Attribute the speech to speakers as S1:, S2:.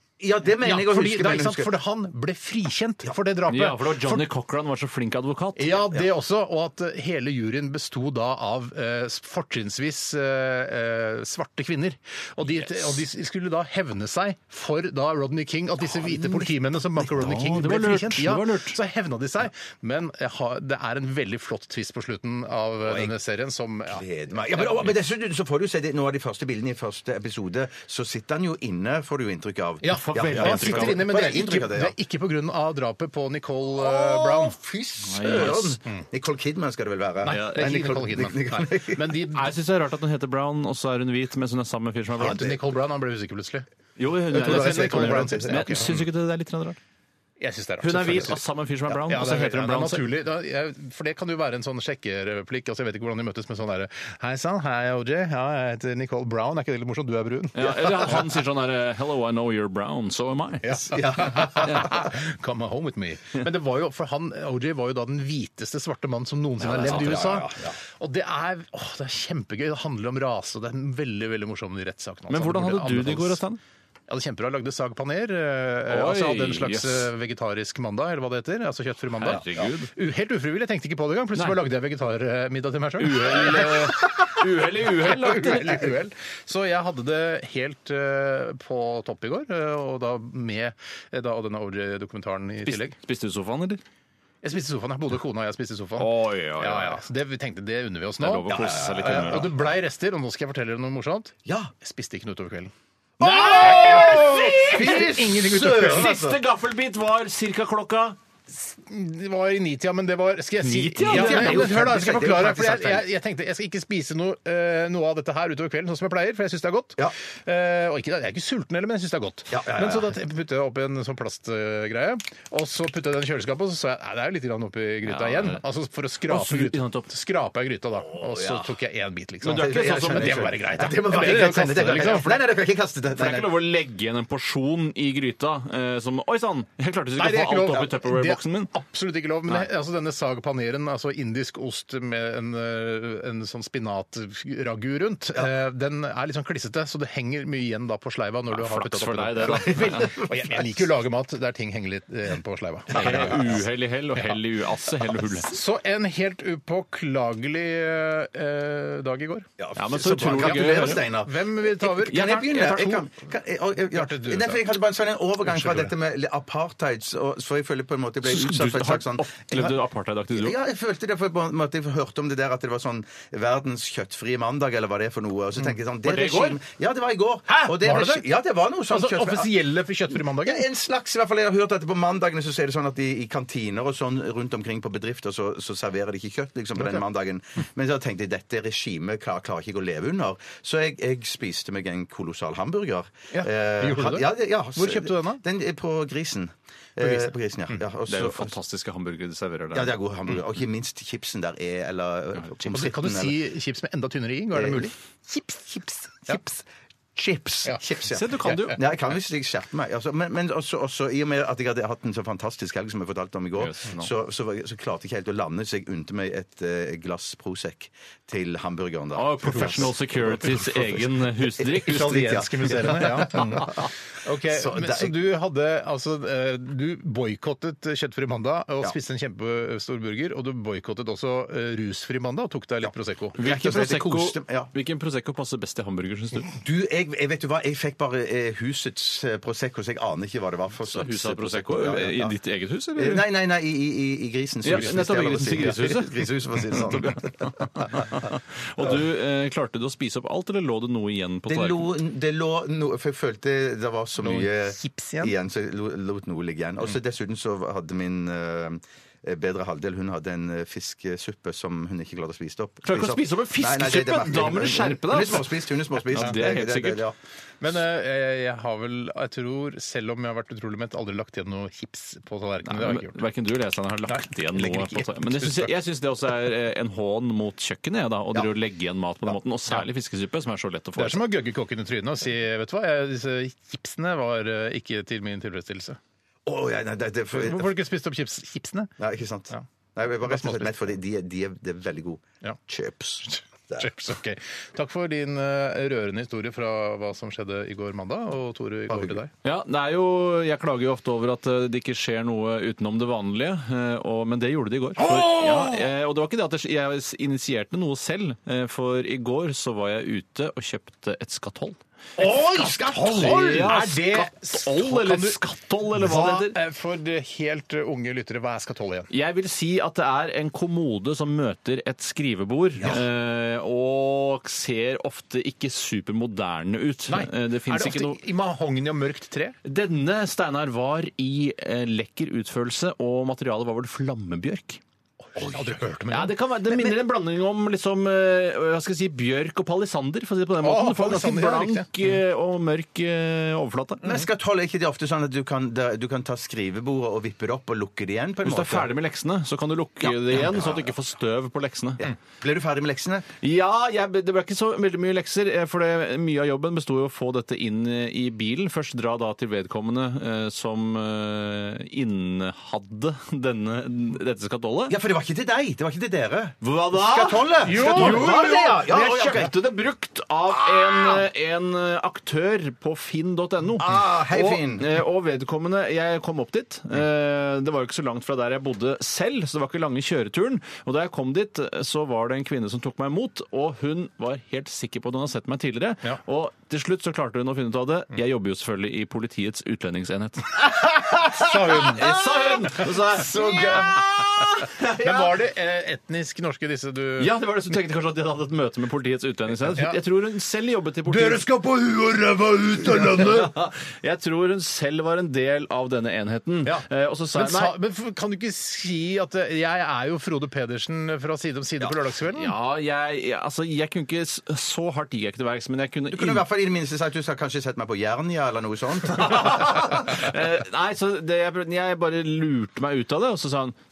S1: Ja, det mener jeg å
S2: fordi,
S1: huske.
S2: det er
S1: mener jeg
S2: ikke
S1: å
S2: sant,
S1: huske.
S2: for han ble frikjent for det drapet.
S3: Ja, for det var Johnny Cochran var så flink advokat.
S2: Ja, det også. Og at eh, hele juryen besto da av eh, fortrinnsvis eh, eh, svarte kvinner. Og de, og de skulle da hevne seg for da Rodney King, at disse hvite politimennene som banka Rodney King,
S3: det
S2: ble
S3: var lurt,
S2: frikjent.
S3: det
S2: Ja,
S3: var lurt.
S2: så hevna de seg. Men jeg har- det er en veldig flott twist på slutten av eh, denne serien som ja.
S1: Gleder meg. Ja, men, og- men dessuten så får du se det, noen av de første bildene i første episode, så sitter han jo inne, får du jo inntrykk av.
S2: Ja,
S3: får veldig
S2: han
S3: inntrykk av
S2: sitter
S3: det.
S2: inne, men det er ikke, det
S1: ja.
S2: er ikke pga. drapet på Nicole eh, Brown.
S1: Fy søren! Mm. Nicole Kidman skal det vel være?
S2: Nei, det er ikke Nicole Kidman. Nei. Men de
S3: Nei, Jeg syns det er rart at hun heter Brown, og så er hun hvit mens hun er sammen med en fyr som er
S2: Vet du,
S3: blond.
S2: Nicole Brown han ble usikker plutselig.
S3: Jo, hun er,
S1: tror det er
S3: Nicole Brown.
S1: Simpson,
S3: Men jeg syns ikke det er litt rart.
S2: Jeg synes det er rart.
S3: Hun er hvit
S2: selvfølgelig.
S3: og sammen med en fyr som er brown,
S2: Ja,
S3: og
S2: det
S3: så
S2: er,
S3: heter
S2: ja,
S3: hun
S2: det er
S3: Brown. så-
S2: naturlig. Da, jeg, for det kan jo være en sånn sjekkereplikk. Altså, jeg vet ikke hvordan de møttes, men sånn derre Hei sann, hei OJ. Ja, jeg heter Nicole Brown. Er ikke det litt morsomt? Du er brun.
S3: Ja, eller at han sier sånn her Hello, I know you're brown, so am I.
S2: Come home with me. Men det var jo, for han, OJ var jo da den hviteste svarte mannen som noensinne har levd i USA. Og det er, åh, det er kjempegøy. Det handler om rase, og det er veldig veldig morsom i rettssaken. altså.
S3: Men hvordan
S2: Det burde
S3: hadde du det i går,
S2: anbefales.
S3: Øystein?
S2: Jeg hadde kjempebra. Lagde sag paner. Eh,
S3: Oi,
S2: altså hadde en slags
S3: yes.
S2: eh, vegetarisk mandag, eller hva det heter. Altså kjøttfri mandag.
S3: Herregud.
S2: U- Helt ufrivillig. Jeg tenkte ikke på det engang. Plutselig
S3: Nei.
S2: bare lagde jeg vegetarmiddag til meg sjøl.
S3: Uhell eh, uhell i uhell. da.
S2: Uhell i uhell. Så jeg hadde det helt eh, på topp i går, eh, og da med eh, da, og denne OJ-dokumentaren i tillegg.
S3: Spiste du i sofaen, eller?
S2: Jeg spiste i sofaen. Jeg bodde kona og jeg spiste i sofaen.
S3: Oi, oi, oi.
S2: Ja, ja. Så det, vi tenkte det unner vi oss nå.
S3: Det er lov å kose seg litt
S2: Eh,
S3: under,
S2: og
S3: da.
S2: det blei rester, og nå skal jeg fortelle dere noe morsomt.
S1: Ja.
S2: Jeg spiste ikke noe utover kvelden.
S1: Fy søren, altså.
S3: Siste gaffelbit var cirka klokka
S2: Det var i nitida, men det var Skal jeg si
S3: Nitida?
S2: Ja,
S1: Det er
S2: men
S1: jo
S2: Hør, da. Jeg skal
S1: faktisk-
S2: forklare.
S1: det er jo
S2: For jeg,
S1: faktisk
S2: jeg, jeg tenkte jeg skal ikke spise noe, eh, noe av dette her utover kvelden, sånn som jeg pleier, for jeg syns det er godt.
S1: Ja.
S2: Eh, og ikke, jeg er ikke sulten heller, men jeg syns det er godt.
S1: Ja, ja, ja,
S2: Men så
S1: ja.
S2: da te- puttet jeg oppi en sånn plastgreie, og så puttet jeg den i kjøleskapet, og så så jeg nei, det er jo litt grann oppi gryta
S3: Ja,
S2: igjen.
S3: det-
S2: Altså for å
S3: Og så-
S2: skrape
S3: ja, nettopp.
S2: gryta. Skraper jeg gryta da, og så tok jeg én bit, liksom.
S3: Men du er ikke sånn som-
S2: Men det må være greit.
S1: Ja,
S2: da.
S1: det må
S2: Jeg
S1: være
S2: vet,
S1: greit.
S2: jeg
S1: Nei,
S2: kaster det, liksom.
S1: nei, det er ikke kastet.
S3: For det er ikke lov å legge igjen en porsjon i gryta eh, som Oi sann! Jeg klarte ikke
S2: Nei,
S3: å
S2: det
S3: få
S2: er ikke
S3: alt
S2: lov.
S3: opp
S2: Det
S3: i boksen min.
S2: Absolutt ikke lov. Men det, altså denne sag paneren, altså indisk ost med en, eh, en sånn spinatragu rundt, eh, den er litt sånn klissete, så det henger mye igjen da på sleiva. når du har
S3: flaks
S2: puttet
S3: for
S2: oppi
S3: deg, det da.
S2: Veldig. Og jeg, jeg liker jo å lage mat der ting henger litt eh, igjen på sleiva.
S3: Uhell i hell og hell i uasse, hell og hull.
S2: Så en helt upåklagelig eh, dag i går.
S3: Ja, men så utrolig gøy å
S1: Gratulerer,
S3: høre.
S1: Steinar.
S2: Hvem vil ta over?
S1: Kan jeg begynne? Jeg
S2: tar to.
S1: kan, kan, jeg, og- jeg, ja.
S2: Bjarte, du
S1: Nei,
S2: tar.
S1: for jeg hadde bare en sånn en overgang fra
S2: Unnskyld,
S1: dette med li- apartheid, så, så jeg føler på en måte jeg ble
S3: Så
S1: utsatt for
S3: Du
S1: et slags
S3: har
S1: sånn
S3: opplevd apartheidaktig du òg?
S1: ja, jeg følte det på en måte, jeg hørte om det der at det var sånn verdens kjøttfrie mandag, eller hva det er for noe.
S2: Mm.
S1: Og så tenkte jeg sånn
S3: Var det i går?
S1: regime- Ja, det var i går.
S2: Hæ?
S1: Og det
S2: Var det
S1: regi-
S2: det?
S1: Ja, det var noe sånn
S2: Altså
S1: kjøttfri-
S2: offisielle kjøttfri mandager?
S1: Ja, en slags, i hvert fall. Jeg har hørt at på mandagene så er det sånn at i, i kantiner og sånn rundt omkring på bedrifter så, så serverer de ikke kjøtt liksom på den mandagen. Men så tenkte jeg dette regimet klar, klarer ikke jeg å leve under. Så jeg, jeg spiste meg en kolossal hamburger.
S2: Ja, gjorde du
S1: han-
S2: det?
S1: Ja, ja,
S2: Hvor kjøpte du den da? Mm.
S1: Den er på Grisen. På grisen, på grisen ja. ja og
S3: Det
S1: så-
S3: er jo fantastiske hamburgere de serverer
S1: Ja, det
S3: der.
S1: er god hamburger.
S3: mm.
S1: Og ikke minst chipsen der er, eller eh,
S2: Og
S1: pommes
S2: så Kan du
S1: fritesen,
S2: si chips med enda tynnere i? Er det
S1: Eh,
S2: mulig?
S1: Chips, chips, chips. Chips.
S2: Ja.
S1: chips ja.
S3: Se, du kan det jo.
S1: Ja, jeg kan hvis jeg skjerper meg. Altså, men men også, også, i og med at jeg hadde hatt en så fantastisk helg som jeg fortalte om i går,
S3: Yes, no.
S1: så, så, var jeg- så klarte jeg ikke helt å lande, så jeg unnte meg et eh, glass Prosec til hamburgeren da.
S3: Ah, Professional Securities egen husdrikk.
S2: Italienske museene, ja. Mm. Ok,
S1: Så
S2: men,
S1: det-
S2: så du hadde altså eh, Du boikottet Kjøttfri mandag og
S1: Ja.
S2: spiste en kjempestor burger, og du boikottet også eh, Rusfri mandag og tok deg litt Prosecco.
S1: Rett
S3: Hvilken
S1: og slett, jeg
S3: prosecco,
S1: koste- ja.
S3: hvilken prosecco passer best til hamburger, syns du?
S1: Du, jeg, jeg vet du hva, jeg fikk bare eh, husets eh, Prosecco, så jeg aner ikke hva det var for slags
S3: Huset av Prosecco?
S1: Ja, ja, ja.
S3: I ditt eget hus,
S1: Eh,
S3: eller?
S1: Nei, nei, nei, i, i, i, i grisens
S3: Ja,
S1: hus. hvis
S3: nettopp,
S1: det er lov
S3: i
S1: å si.
S3: grisens- i grisehuset.
S1: Grisehuset, for å si det sånn.
S3: Og du, eh, klarte du å spise opp alt, eller lå det noe igjen på
S1: Det lå,
S3: tallerkenen?
S1: det lå noe For jeg følte det var så mye
S2: chips igjen?
S1: så jeg lo- lot noe ligge igjen. Og
S3: Mm.
S1: så dessuten så hadde min eh, bedre halvdel Hun hadde en eh, fiskesuppe som hun ikke klarte å spise opp.
S3: Klarer ikke å spise opp en
S1: Nei, nei, det- det
S3: fiskesuppe?
S1: merker jeg.
S3: Da må du skjerpe deg,
S1: Hun er
S3: altså.
S1: småspist. Hun er småspist.
S3: Ja, det er helt sikkert.
S1: ja.
S2: Men eh, jeg har vel, jeg tror, selv om jeg har vært utrolig mett, aldri lagt igjen noe chips på tallerkenen. Det har jeg ikke gjort.
S3: Verken du eller jeg Steinar, har lagt
S2: Nei,
S3: igjen
S2: legger
S3: noe.
S2: ikke
S3: På
S2: igjen.
S3: ta- men jeg syns, jeg syns det også er eh, en hån mot kjøkkenet jeg, da, å drive og legge igjen mat på den måten. Og særlig fiskesuppe, som er så lett å
S2: Det
S3: få.
S2: er som å gøgge kokken i trynet og si vet du hva, jeg, disse chipsene var eh, ikke til min tilfredsstillelse.
S1: Å, ja, nei, det, det, for,
S2: Hvorfor har du ikke spist opp chips, chipsene?
S1: nei, ikke sant.
S2: Ja.
S1: Nei, jeg var rett og
S2: Småspist.
S1: slett mett, for de, de, er- de er, de er veldig gode.
S2: Ja.
S1: Chips. Der.
S2: Chips, ok. Takk for din eh, rørende historie fra hva som skjedde i går mandag. Og Tore, i går til deg.
S3: Ja, det er jo, jeg klager jo ofte over at eh, det ikke skjer noe utenom det vanlige, eh, og, men det gjorde det i går. For, ja, eh, og det var ikke det at jeg, jeg initierte noe selv, eh, for i går så var jeg ute og kjøpte et skatoll.
S2: Oi,
S3: Ja,
S2: Er det
S3: skatoll, eller
S2: Kan du-
S3: skatoll, eller hva det heter?
S2: eh, For de helt eh, unge lyttere, hva er skatoll igjen?
S3: Jeg vil si at det er en kommode som møter et skrivebord, eh, og ser ofte ikke supermoderne ut. Eh, Det
S2: er
S3: finnes
S2: det ofte
S3: ikke noe...
S2: i mahogni og mørkt tre?
S3: Denne, Steinar, var i eh, lekker utførelse, og materialet var vel flammebjørk?
S2: Jeg har aldri hørt om
S3: Ja, Det, kan være, det minner en blanding om liksom, eh, hva skal jeg si, bjørk og palisander, for å si det på den
S2: Å,
S3: måten. Du får en ganske
S2: palisander, ja, riktig.
S3: blank eh, og mørk eh, overflate.
S1: Men skatoll er ikke det ofte sånn at du kan, da- du kan ta skrivebordet og vippe det opp og lukke det igjen? på en
S3: Hvis du
S1: måte?
S3: er ferdig med leksene, så kan du lukke det igjen, sånn at du ikke får støv på leksene. Ja,
S1: Ble du ferdig med leksene?
S3: jeg, det ble ikke så veldig mye lekser, eh, for det, mye av jobben besto i å få dette inn eh, i bilen. Først dra da til vedkommende eh, som eh, innehadde denne, dette skatollet.
S1: Ja, for det var ikke til deg. Det var ikke til dere.
S3: Hva da?
S1: Skatollet!
S3: Jo,
S1: Skatollet.
S3: jo,
S1: Var det
S3: jo.
S1: det, ja? Ja,
S3: Men jeg
S1: ok.
S3: kjøpte det brukt av en, eh, en aktør på finn.no.
S1: Ah, hei, Finn.
S3: Og, eh, og vedkommende Jeg kom opp dit. Eh, Det var jo ikke så langt fra der jeg bodde selv, så det var ikke lange kjøreturen. Og da jeg kom dit, så var det en kvinne som tok meg imot, og hun var helt sikker på at hun hadde sett meg tidligere.
S2: Ja.
S3: Og til slutt så klarte hun å finne ut av det. Jeg jobber jo selvfølgelig i Politiets utlendingsenhet.
S2: Sa hun.
S3: Eh, Sa hun! Og så, så
S2: Men var det eh, etnisk norske, disse du
S3: Ja, det var det som tenkte kanskje at de hadde hatt et møte med politiets utlendingsenhet.
S2: Ja.
S3: Jeg tror hun selv jobbet i politiet.
S2: skal på huet og ræva ut av landet!
S3: Jeg tror hun selv var en del av denne enheten.
S2: Ja.
S3: Eh, og så sa
S2: Men,
S3: jeg
S2: sa,
S3: nei.
S2: men f- kan du ikke si at eh, jeg er jo Frode Pedersen fra Side om side på lørdagskvelden?
S3: Ja, jeg, jeg- altså, jeg kunne ikke s- så hardt gikk jeg ikke til verks, men jeg kunne,
S1: Du kunne i
S3: inn-
S1: hvert fall i det minste sagt du skal kanskje sette meg på Jernia eller noe sånt.
S3: Eh, Nei, så det, jeg, prøvde- jeg bare lurte meg ut av det, og så sa han